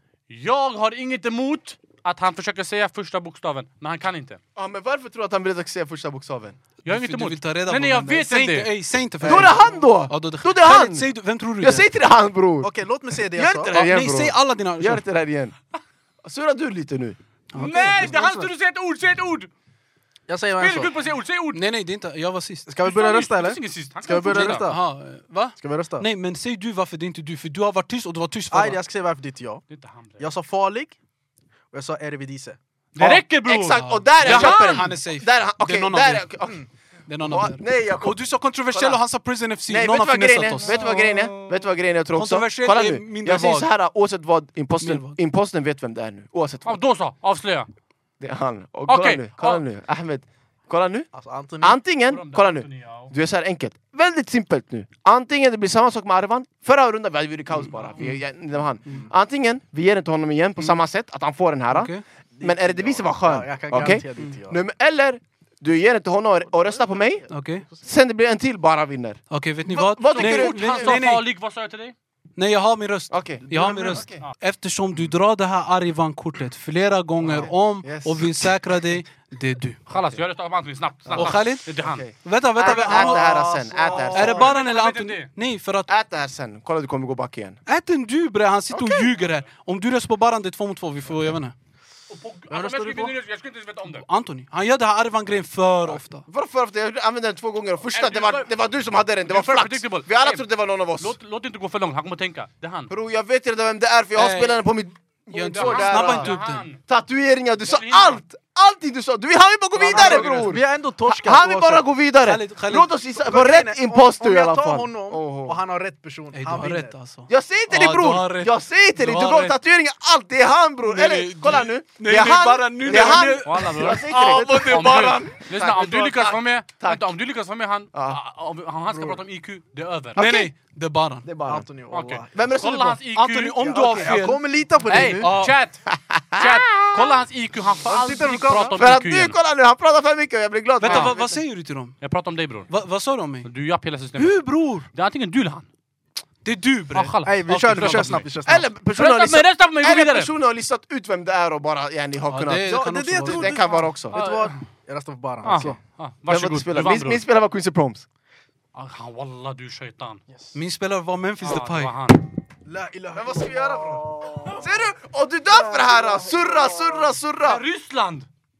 Jag har inget emot att han försöker säga första bokstaven, men han kan inte. Ja, men varför tror du att han ville säga första bokstaven? Jag Du- har inget Du vill emot. ta reda Nej på nej vem jag det är. vet säg inte! ej, säg inte för Då är det han då! Ja, då, Då är det han! Säg, du- vem tror du det Jag är? säger till det han bror! Okej, låt mig säga det Gör jag inte sa. det. Ja, igen, nej, bror. säg alla dina... Gör inte det här igen. Surrar du lite nu? Nej! Det är hans tur att säga ett ord, säg ett ord! Jag säger vad jag Alltså. Fel gud sa. på att säga ord, säg ord! Nej, nej, det är inte... Jag var sist. Ska vi börja rösta eller? Ska Ska vi börja rösta? Aha, eh, va? Ska vi rösta? Nej, men säg du varför det är inte du, för du har varit tyst och du var tyst Aj, förra. jag ska säga varför det inte är jag. Det är inte han, det. Jag sa farlig, och jag sa Eredivisie. Det räcker bror! Exakt, och där Ja, jag köper Han är den! safe. Där, han- Det är okej, någon av där... er. okej, okej. Det är någon Va? av er. Nej, jag kom- Och du sa kontroversiell Kolla. och han sa prison FC, Nej, någon vet har du vad grejen finessat är? oss. Vet du vad grejen är? Vet du vad grejen är? Jag tror också... Kontroversiellt Kolla är nu, mindre jag säger val. så här, oavsett vad, Mindre imposten, val. imposten vet vem det är nu. Oavsett Ja, vad. Då så, avslöja! Det är han. Och Okej, kolla nu, kolla ja. nu. Ahmed, kolla Mm. nu. Alltså Anthony. Antingen, kolla nu. Du är så här enkelt. Väldigt simpelt nu. Antingen det blir samma sak med Arvan. Förra rundan vi hade vi kaos bara. Vi, Mm. jag, det var han. Antingen, vi ger den till honom igen på samma sätt, att han får den här. Okej. Men är det det var Ja, skön. jag kan Okej? Mm. garantera det inte jag. Nu, men- Eller, Du ger den till honom och röstar på mig, Okej, sen det blir en till bara vinner. Okej, vet ni Va- vad? vad tycker nej, du? nej, Han nej, sa nej, farlig, vad sa jag till dig? nej, jag har min röst. Okej. Jag har min röst. Eftersom du drar det här Arivan-kortet flera gånger om Yes. och vill säkra dig, det är du. Chalas, jag röstar på Anthony snabbt. snabbt. Och snabbt. Khalid? Det är han. Okej. Vänta, vänta, Ät, vänta. ät det han- här alltså. sen, ät det här Är det sen. Baran eller Jag vet Anthony? inte. Nej, för att Ät det här sen, kolla du kommer gå back igen. ät en du bre, han sitter och ljuger här. Om du röstar på Baran, det är två mot två. Vi får, jag vet inte. Och på- alltså, om jag skulle vinna nu, jag skulle inte ens veta om det. Anthony, han gör det här Arivan-grejen för ofta. Vadå för ofta? Jag använde den två gånger och första, Äh, du det var, var- det var du som hade den, det var Du var flax! predictable. Vi alla Hey. trodde det var någon av oss. Låt, låt det inte gå för långt, han kommer tänka. Det är han. Bro, jag vet redan vem det är för jag har Äh, spelaren på mitt... Gör inte Det var så, där, snabba va? inte upp den. Tatueringar, du sa hinner. allt! Allting du sa! Du han vill bara gå vidare Vi bror! har ändå torskat Han vill bara oavsett. gå vidare! Khalid, Khalid. Låt oss gissa på rätt imposter om, om i alla jag tar fall! honom Oho. och han har rätt person, Ey, du han har vinner. rätt alltså. Jag säger till dig Ja, du har bror! rätt. jag säger till dig! Du Du har gav rätt. tatueringen allt! Det är han bror! Nej, Eller nej, kolla du- nu! nej, Det är nej, bara han! nu Det är när du- han! Walla bror. Jag säger till dig! Om du, lyssna, Tack, om du tack, lyckas tack, vara med, tack. vänta, om du lyckas vara med han, Ja. ah, om om han ska prata om IQ, det är över. Nej, Okej. nej, det är Baran. Det är bara Anthony, Okej. wallah. Vem röstar du Kolla på? hans IQ. Anthony, om du har Okej, Jag fel... kommer lita på dig Nej, nu. Ja. chat! Chat! Kolla hans IQ, han får tittar aldrig på kameran. prata om För att IQ nu, igen. kolla nu! Han pratar för mycket och jag blir glad! Vänta, Ja. vad, vad säger du till dem? Jag pratar om dig bror. Va, vad sa du om mig? Du japp hela systemet. Hur bror? Det är antingen du eller han. Det är du bre. Ah, chalas. Nej, vi Okej, kör, vi förlåt, kör Anthony. snabbt. Vi kör snabbt. Eller personen har Rösta på mig, listat, rösta på mig, gå eller vidare! personen har listat ut vem det är och bara yani har Ja, kunnat... det- Ja, kan det är också det jag vara. tror. Det kan vara också. Vet du vad? Jag röstar på Baran. Ah, alltså. ah, Vem var Varsågod, din du spelare? vann Min, min bror. spelare var Quincy Proms. Ah, Wallah du shaitan. Min spelare var Memphis Ah, det Depay. var han. La ilaha Men vad ska vi göra bro? Ser du? Och du dör för det här! då. Surra, surra, surra! Ryssland!